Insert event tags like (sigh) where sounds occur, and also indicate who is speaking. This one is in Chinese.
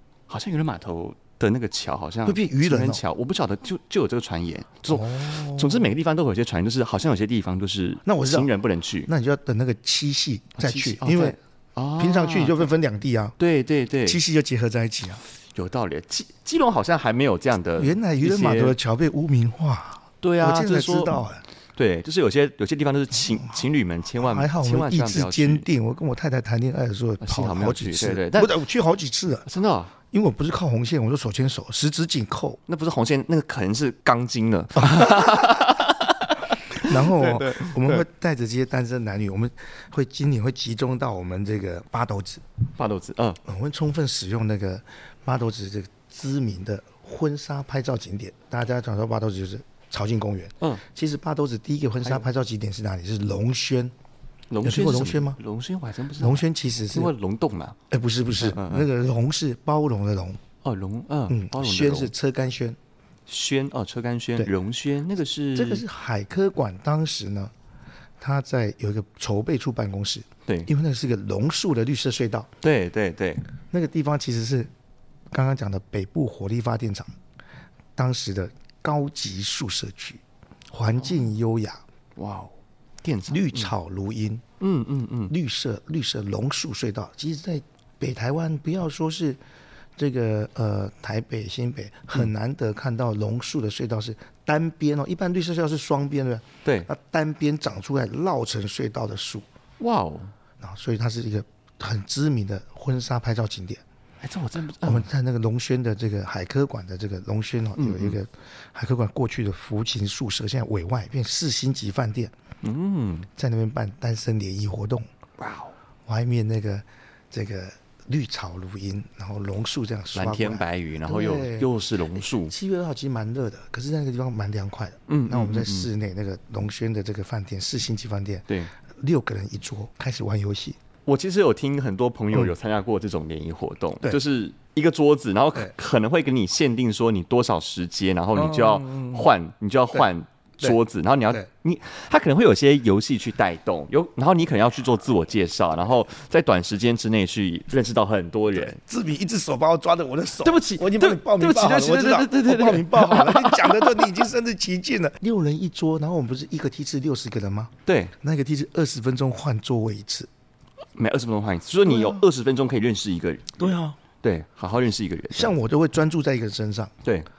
Speaker 1: 好像渔人码头的那个桥好像
Speaker 2: 会变渔人哦
Speaker 1: 情人桥，我不晓得，就就有这个传言。总
Speaker 2: 哦，
Speaker 1: 总之每个地方都有一些传言，就是好像有些地方就是
Speaker 2: 那我知道
Speaker 1: 行人不能去，
Speaker 2: 那你就要等那个七夕再去，
Speaker 1: 哦
Speaker 2: 因为
Speaker 1: 哦
Speaker 2: 平常去你就分分两地啊，
Speaker 1: 对对对，
Speaker 2: 七夕就结合在一起啊。
Speaker 1: 有道理。基基隆好像还没有这样的一些，
Speaker 2: 原来渔人码头的桥被污名化，
Speaker 1: 对
Speaker 2: 我
Speaker 1: 啊，
Speaker 2: 现
Speaker 1: 就
Speaker 2: 在才
Speaker 1: 是
Speaker 2: 知
Speaker 1: 说
Speaker 2: 道哎。
Speaker 1: 对，就是有些有些地方就是情情侣们千万
Speaker 2: 还好我
Speaker 1: 嗯千万
Speaker 2: 们
Speaker 1: 千
Speaker 2: 意
Speaker 1: 万不
Speaker 2: 志
Speaker 1: 要去哦
Speaker 2: 坚定，我跟我太太谈恋爱的时候
Speaker 1: 啊幸
Speaker 2: 跑
Speaker 1: 好
Speaker 2: 了
Speaker 1: 没有
Speaker 2: 好
Speaker 1: 去
Speaker 2: 几次，
Speaker 1: 对对但
Speaker 2: 不对，我去好几次了，
Speaker 1: 真的哦、
Speaker 2: 因为我不是靠红线，我是手牵手，十指紧
Speaker 1: (laughs)
Speaker 2: 扣，
Speaker 1: 那不是红线，那个可能是钢筋了。
Speaker 2: 啊然后
Speaker 1: 对对
Speaker 2: 我们会带着这些单身男女，我们会今年会集中到我们这个八斗子，
Speaker 1: 发豆子，嗯，
Speaker 2: 我们会充分使用那个八斗子这个知名的婚纱拍照景点。大家讲说八斗子就是朝境公园，
Speaker 1: 嗯，
Speaker 2: 其实八斗子第一个婚纱拍照景点是哪里？是龙轩。
Speaker 1: 龙
Speaker 2: 有
Speaker 1: 轩
Speaker 2: 听过
Speaker 1: 是
Speaker 2: 龙
Speaker 1: 什
Speaker 2: 轩
Speaker 1: 么
Speaker 2: 吗
Speaker 1: 龙轩我还真不知道，
Speaker 2: 龙轩其实是
Speaker 1: 因，为嗯龙洞啦。
Speaker 2: 哎，不是不是，那个龙是包容的龙，
Speaker 1: 哦，龙，嗯
Speaker 2: 嗯，，
Speaker 1: 包容的
Speaker 2: 轩
Speaker 1: 龙
Speaker 2: 是车干轩，
Speaker 1: 轩，哦，车干轩，
Speaker 2: 对
Speaker 1: 龙轩，那个是
Speaker 2: 这个是海科馆当时呢，他在有一个筹备处办公室，
Speaker 1: 对
Speaker 2: 因为那是一个龙树的绿色隧道。
Speaker 1: 对对对，
Speaker 2: 那个地方其实是刚刚讲的北部火力发电厂当时的高级宿舍区，环境优雅，
Speaker 1: 哇哦，电厂，
Speaker 2: 绿草如茵，
Speaker 1: 嗯嗯嗯，
Speaker 2: 绿色绿色龙树隧道。其实，在北台湾，不要说是这个呃台北、新北，很难得看到龙树的隧道是单边哦，一般绿色隧道是双边的，
Speaker 1: 对，
Speaker 2: 它单边长出来绕成隧道的树，
Speaker 1: 哇哦，
Speaker 2: 然后所以它是一个很知名的婚纱拍照景点。
Speaker 1: 哎，这我真不知道
Speaker 2: 我。们在那个龙轩的这个海科馆的这个龙轩哦，
Speaker 1: 嗯
Speaker 2: 有一个海科馆过去的福琴宿舍，现在委外变四星级饭店，
Speaker 1: 嗯，
Speaker 2: 在那边办单身联谊活动。
Speaker 1: 哇哦，
Speaker 2: 我还面那个这个绿草如茵，然后榕树这样刷
Speaker 1: 蓝
Speaker 2: 过
Speaker 1: 天
Speaker 2: 来。
Speaker 1: 白云，然后又
Speaker 2: 对
Speaker 1: 又是榕树，
Speaker 2: 七月二号其实蛮热的，可是那个地方蛮凉快的。
Speaker 1: 嗯
Speaker 2: 那我们
Speaker 1: 嗯
Speaker 2: 在
Speaker 1: 嗯
Speaker 2: 室内那个龙轩的这个饭店，四星级饭店，
Speaker 1: 对。
Speaker 2: 六个人一桌开始玩游戏。
Speaker 1: 我其实有听很多朋友
Speaker 2: 嗯
Speaker 1: 有参加过这种联谊活动，
Speaker 2: 对
Speaker 1: 就是一个桌子，然后可
Speaker 2: 对
Speaker 1: 可能会给你限定说你多少时间，然后你就要
Speaker 2: 嗯嗯嗯
Speaker 1: 换，你就要换
Speaker 2: 对
Speaker 1: 桌子，然后你要
Speaker 2: 对
Speaker 1: 你他可能会有些游戏去带动，有然后你可能要去做自我介绍，然后在短时间之内去认识到很多人。
Speaker 2: 志敏一只手把我抓着我的手，
Speaker 1: 对不起
Speaker 2: 我已经帮你
Speaker 1: 对
Speaker 2: 报名
Speaker 1: 对不
Speaker 2: 报
Speaker 1: 起
Speaker 2: 好
Speaker 1: 对不
Speaker 2: 了，我
Speaker 1: 起
Speaker 2: 知道，
Speaker 1: 对对对对对
Speaker 2: 我报名报好了，你讲的都你已经身临其境
Speaker 1: (laughs)
Speaker 2: 了。六人一桌，然后我们不是一个梯次六十个人吗？
Speaker 1: 对，
Speaker 2: 那个梯次二十分钟换座位一次。
Speaker 1: 每二十分钟换一次，所以你
Speaker 2: 嗯
Speaker 1: 有二十分钟可以认识一个人，
Speaker 2: 对啊，
Speaker 1: 对，好好认识一个人。
Speaker 2: 像我都会专注在一个人身上，
Speaker 1: 对